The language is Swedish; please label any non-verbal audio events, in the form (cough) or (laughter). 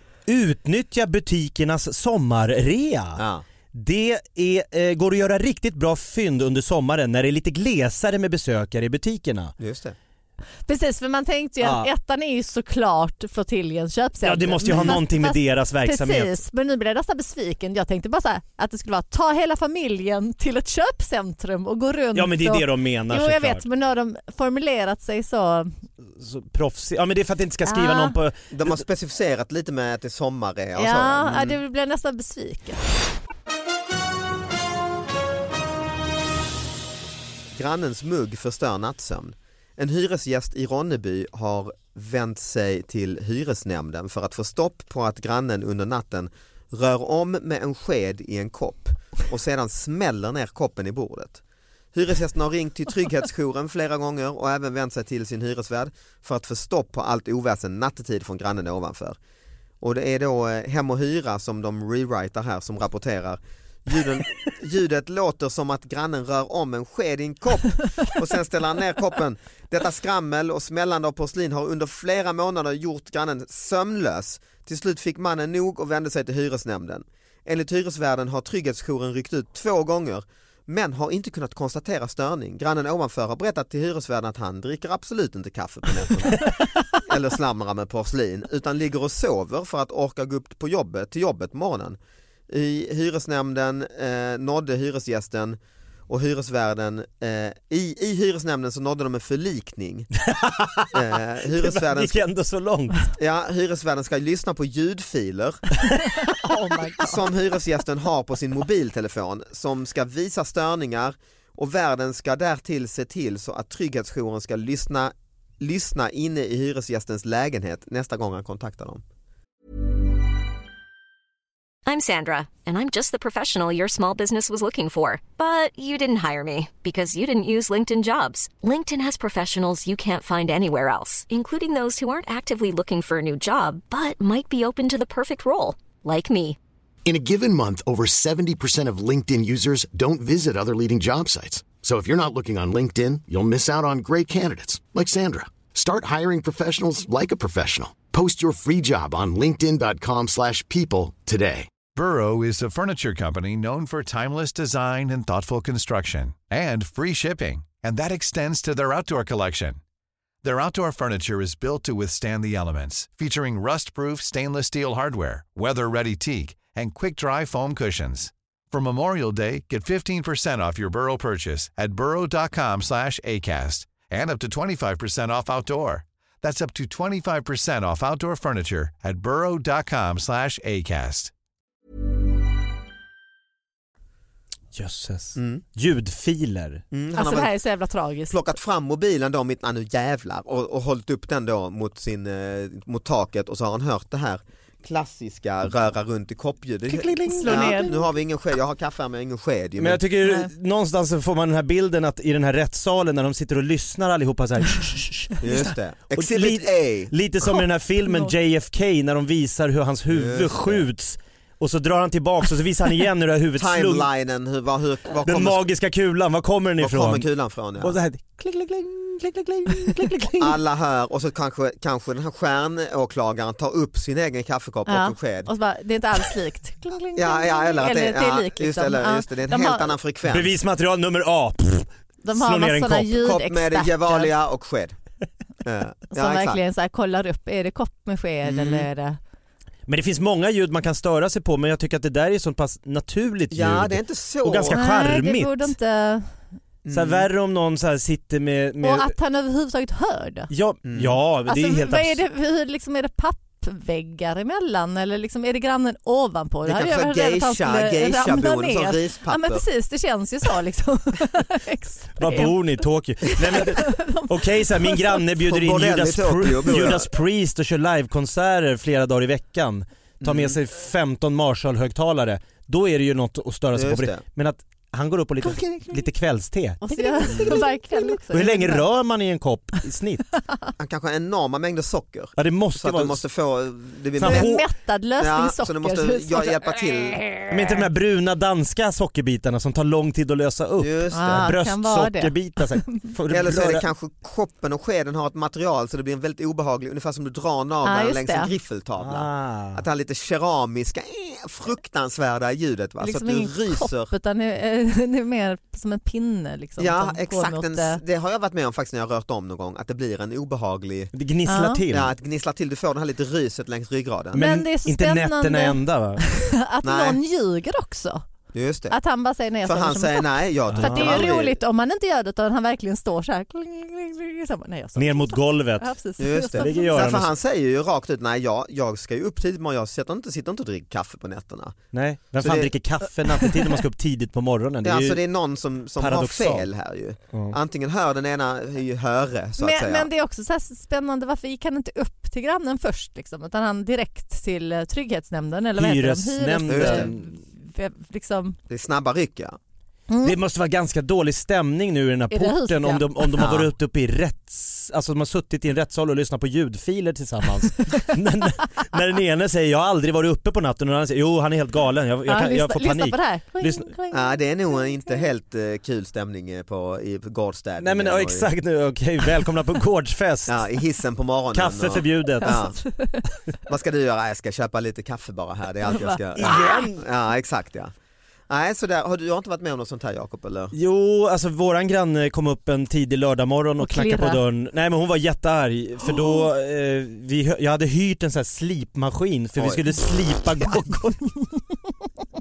utnyttja butikernas sommarrea. Ja. Det är, eh, går att göra riktigt bra fynd under sommaren när det är lite glesare med besökare i butikerna. Just det. Precis för man tänkte ju att Ja. ettan är ju såklart flottiljens köpcentrum. Ja det måste ju ha Men fast- någonting med fast- deras verksamhet. Precis, men nu blir jag nästan besviken. Jag tänkte bara så här, att det skulle vara ta hela familjen till ett köpcentrum och gå runt. Ja men det är och, det de menar Jo jag såklart. vet men nu har de formulerat sig så. Så proffsig. Ja men det är för att det inte ska skriva Ah. någon på... De har specificerat lite med att det är sommarrea och så. Ja, Mm. ja, det blir jag nästan besviken. Grannens mugg förstör nattsömn. En hyresgäst i Ronneby har vänt sig till hyresnämnden för att få stopp på att grannen under natten rör om med en sked i en kopp och sedan smäller ner koppen i bordet. Hyresgästen har ringt till trygghetsjouren flera gånger och även vänt sig till sin hyresvärd för att få stopp på allt oväsen nattetid från grannen ovanför. Och det är då eh, Hem och Hyra som de rewritar här som rapporterar. Ljuden, ljudet låter som att grannen rör om en sked i en kopp och sen ställer han ner koppen. Detta skrammel och smällande av porslin har under flera månader gjort grannen sömnlös. Till slut fick mannen nog och vände sig till hyresnämnden. Enligt hyresvärden har trygghetsjouren ryckt ut två gånger men har inte kunnat konstatera störning. Grannen ovanför har berättat till hyresvärden att han dricker absolut inte kaffe på nätterna eller slamrar med porslin utan ligger och sover för att orka gå upp på jobbet, till jobbet på morgonen. I hyresnämnden eh, nådde hyresgästen och hyresvärden, eh, i, i hyresnämnden så nådde de en förlikning. eh, Det hyresvärden, gick ändå så långt. ja, hyresvärden ska lyssna på ljudfiler (laughs) Oh my God. som hyresgästen har på sin mobiltelefon som ska visa störningar och värden ska därtill se till så att trygghetsjouren ska lyssna lyssna inne i hyresgästens lägenhet nästa gång han kontaktar dem. I'm Sandra, and I'm just the professional your small business was looking for. But you didn't hire me because you didn't use LinkedIn jobs. LinkedIn has professionals you can't find anywhere else, including those who aren't actively looking for a new job but might be open to the perfect role, like me. In a given month, over 70% of LinkedIn users don't visit other leading job sites. So if you're not looking on LinkedIn, you'll miss out on great candidates like Sandra. Start hiring professionals like a professional. Post your free job on linkedin.com/people slash people today. Burrow is a furniture company known for timeless design and thoughtful construction and free shipping, and that extends to their outdoor collection. Their outdoor furniture is built to withstand the elements, featuring rust-proof stainless steel hardware, weather-ready teak, and quick-dry foam cushions. For Memorial Day, get 15% off your Burrow purchase at burrow.com slash ACAST and up to 25% off outdoor. That's up to 25% off outdoor furniture at burrow.com slash ACAST. Jösses. Mm. Ljudfiler. Mm, han Alltså det har här väl är så jävla tragiskt. plockat fram mobilen då mitt, ah, nu jävlar, och, och hållit upp den då mot, sin, eh, mot taket och så har han hört det här klassiska röra runt i koppljudet. Slå ner. nu har vi ingen sked, jag har kaffe här men jag har ingen sked. ju, Men jag tycker Nej. någonstans så får man den här bilden att i den här rättssalen när de sitter och lyssnar (laughs) allihopa så här, Just det. Och Exhibit A. Lite som (laughs) i den här filmen Kopplar. JFK när de visar hur hans Just huvud det. skjuts och så drar han tillbaks och så visar han igen hur det här huvudet slung, Timelinen, hur, var, hur, var, Den kommer, magiska kulan, var kommer den var ifrån? kommer kulan från? Och så Ja. här, klick, klick, klick, klick, klick, klick, klick, klick, klick. Alla hör och så kanske, kanske den här stjärnåklagaren tar upp sin egen kaffekopp Ja. och en sked. Och så bara, det är inte alls (laughs) likt. Kling, kling, Ja, ja, eller att det, eller ja, är likt. Liksom. just, det, eller, Ja. just det, det är en de helt har, annan frekvens. Bevismaterial nummer A. Pff. De Slå har ner en massa sådana kopp. Kopp med ljudexperter Gevalia och (laughs) sked. Eh, som verkligen så här, kollar upp, är det kopp med sked Mm. eller är det... Men det finns många ljud man kan störa sig på men jag tycker att det där är så pass naturligt ljud. Ja, det är inte så. Och ganska- Nej, det charmigt. borde inte... så här, Mm. värre om någon så här sitter med... med... Och att han överhuvudtaget hör det. Ja, Mm. ja det Alltså, är helt vad är absurt. det, hur, liksom, är det pappväggar emellan eller liksom, är det grannen ovanpå? Det hade kanske är jag varit rädd att han geisha, skulle ramla geisha-boende som ner. rispapper. Ja men precis, det känns ju så liksom. (laughs) Extremt. Var bor ni? Tokyo? Nej, (laughs) men, Okej, så här, min Alltså, granne bjuder På in bordell i Judas, Tokyo Pri- bor jag. Judas Priest och kör livekonserter flera dagar i veckan. Tar Mm. med sig 15 Marshall-högtalare. Då är det ju något att störa sig Just på. det. Men att han går upp och lite, lite kvällste. Och så (laughs) gör, verkligen också. Och hur länge rör man i en kopp (laughs) i snitt? Han kanske har enorma mängder socker. Ja, det Så måste att du vara... måste få... Det blir Fan, mer- hår- En mättad lösning ja, socker. så du måste hur jag socker- hjälpa till. Men inte de här bruna danska sockerbitarna som tar lång tid att lösa upp. Just det. Ah, det kan vara det. (laughs) Bröstsockerbitar. så här. Får du Eller så är det röra- kanske koppen och skeden har ett material så det blir en väldigt obehaglig, ungefär som du drar Ja, naveln just längs det. en griffeltavla. Ah. Att det här lite keramiska, eh, fruktansvärda ljudet va? liksom så att ingen alltså, du ryser. kopp utan det är, (laughs) det är mer som en pinne. Liksom, ja som går exakt, mot, en, eh, det har jag varit med om faktiskt när jag har rört om någon gång, att det blir en obehaglig, Det gnisslar Ja. till. ja att gnissla till, du får det här lite ryset längs ryggraden. Men det är så inte nätterna spännande. (laughs) ända va? eh, Att Nej. någon ljuger också. Just det. Att han bara säger nej. jag För sover han som säger en socker. nej, jag För För dricker att det är ju aldrig. roligt om han inte gör det utan han verkligen står så här. kling, kling, kling, så bara, Nej, jag sover Ner som en mot socker. golvet. Ja, Just precis. det. Jag sover Ligger som- Göran Sen, för och- han säger ju rakt ut, nej jag, jag ska ju upp tidigt men jag sitter inte, sitter inte och dricker kaffe på nätterna. Nej, vem Så fan det- dricker kaffe nattetid om man ska upp tidigt på morgonen? Det är, Det är alltså, ju... det är någon som, som har paradoxalt. fel här ju. Ja. Antingen hör den ena i höre så att Men, säga. men det är också så här spännande, varför gick han inte upp till grannen först? Liksom, utan han direkt till eh, trygghetsnämnden eller vad heter Hyresnämnden. de? Mm. Hyres- eh, Liksom. Det är snabba ryck ja. Mm. Det måste vara ganska dålig stämning nu i den här I det huset, porten om ja. de, om de har Ja. varit uppe i rätts... Alltså de har suttit i en rättssal och lyssnat på (laughs) ljudfiler tillsammans. när, när- när den ene säger jag har aldrig varit uppe på natten och den andra säger jo han är helt galen, jag, jag, Ja, kan, jag lyssna, får Lyssna panik. på det här. Kling, Lyssna- kling. ja. Det är nog inte helt eh, kul stämning eh, på, i gårdsstädningen. Nej men och ja, i- exakt nu, okej välkomna på gårdsfest. Ja, I hissen på morgonen. Kaffe och- förbjudet. Ja. Vad ska du göra? Jag ska köpa lite kaffe bara här. Det är allt jag ska... Igen? Ja exakt ja. Nej, så där, har du har inte varit med om något sånt här Jakob eller? Jo, alltså våran granne kom upp en tidig lördagmorgon och, Och knackade på klirra. dörren. Nej men hon var jättearg för då, (gasps) eh, vi, hö- jag (laughs) hade hyrt en sån här slipmaskin för vi Oj. skulle slipa gården. (laughs)